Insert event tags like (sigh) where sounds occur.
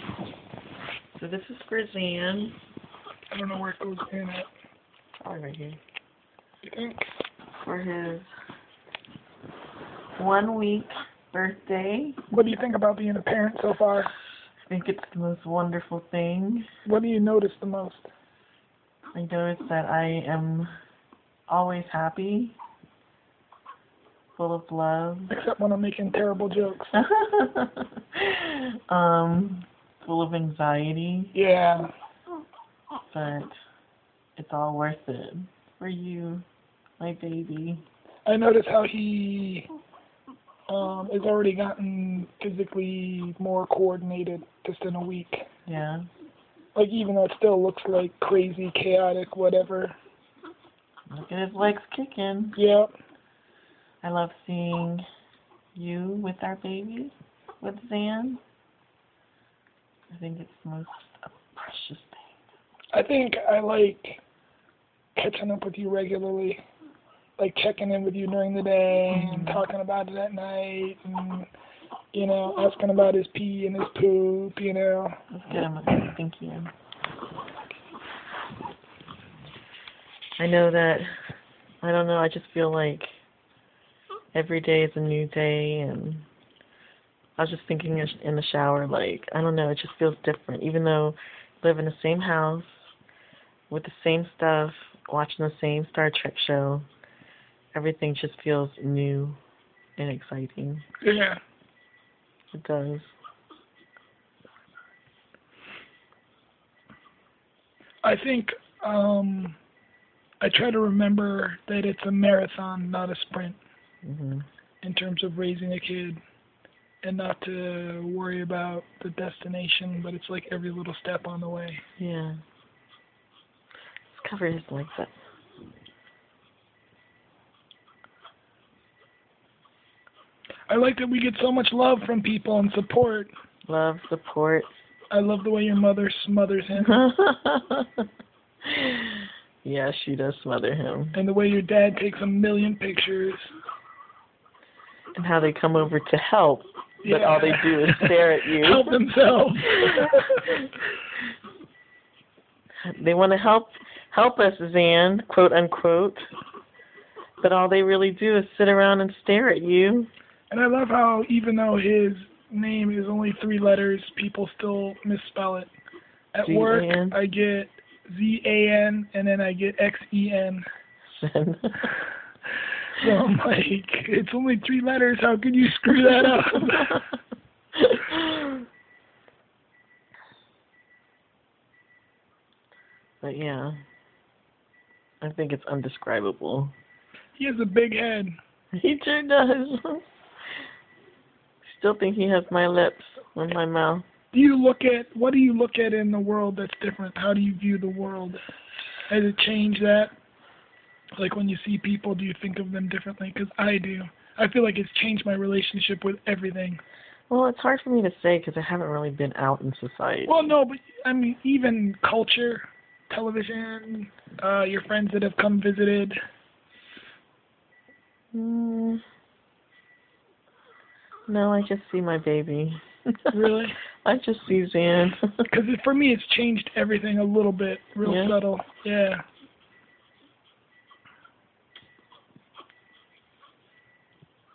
So this is for Zan. I don't know where it goes in at. Probably right here. You think? For his one week birthday. What do you think about being a parent so far? I think it's the most wonderful thing. What do you notice the most? I notice that I am always happy, full of love. (laughs) Except when I'm making terrible jokes. um, full of anxiety, Yeah. but it's all worth it. For you, my baby. I notice how he um has already gotten physically more coordinated just in a week. Yeah. Like even though it still looks like crazy, chaotic, whatever. Look at his legs kicking. Yeah. I love seeing you with our baby, with Zan. I think it's the most precious thing. I think I like catching up with you regularly, like checking in with you during the day and Mhm. talking about it at night, and you know, asking about his pee and his poop. You know, Let's get him a thank you. I know that, I don't know, I just feel like every day is a new day, and I was just thinking in- in the shower, like, I don't know, it just feels different. Even though I live in the same house with the same stuff, watching the same Star Trek show, everything just feels new and exciting. yeah. It does. I think um, I try to remember that it's a marathon, not a sprint, hmm in terms of raising a kid, and not to worry about the destination, but it's like every little step on the way. Yeah. Let's cover his legs up. I like that we get so much love from people and support. Love, support. (laughs) I love the way your mother smothers him yeah, she does smother him. and the way your dad takes a million pictures. And how they come over to help, but all they Yeah. do is stare at you. (laughs) Help (laughs) themselves. they want to help help us, Zan, quote unquote. But all they really do is sit around and stare at you. (laughs) and I love how even though his name is only three letters, people still misspell it. At work, Z-A-N? I get Z A N and then I get X E N. So I'm like, it's only three letters. How could you screw that up? (laughs) but yeah, I think it's undescribable. he has a big head. He sure does. (laughs) Still think he has my lips and my mouth. do you look at what do you look at in the world that's different? How do you view the world? Has it changed that? Like when you see people, do you think of them differently? Because I do. I feel like it's changed my relationship with everything. Well, it's hard for me to say because I haven't really been out in society. Well, no, but I mean even culture, television, uh, your friends that have come visited. Mm. No, I just see my baby. Really? (laughs) I just see Zan. (laughs) Because for me, it's changed everything a little bit, real Yeah. subtle. Yeah.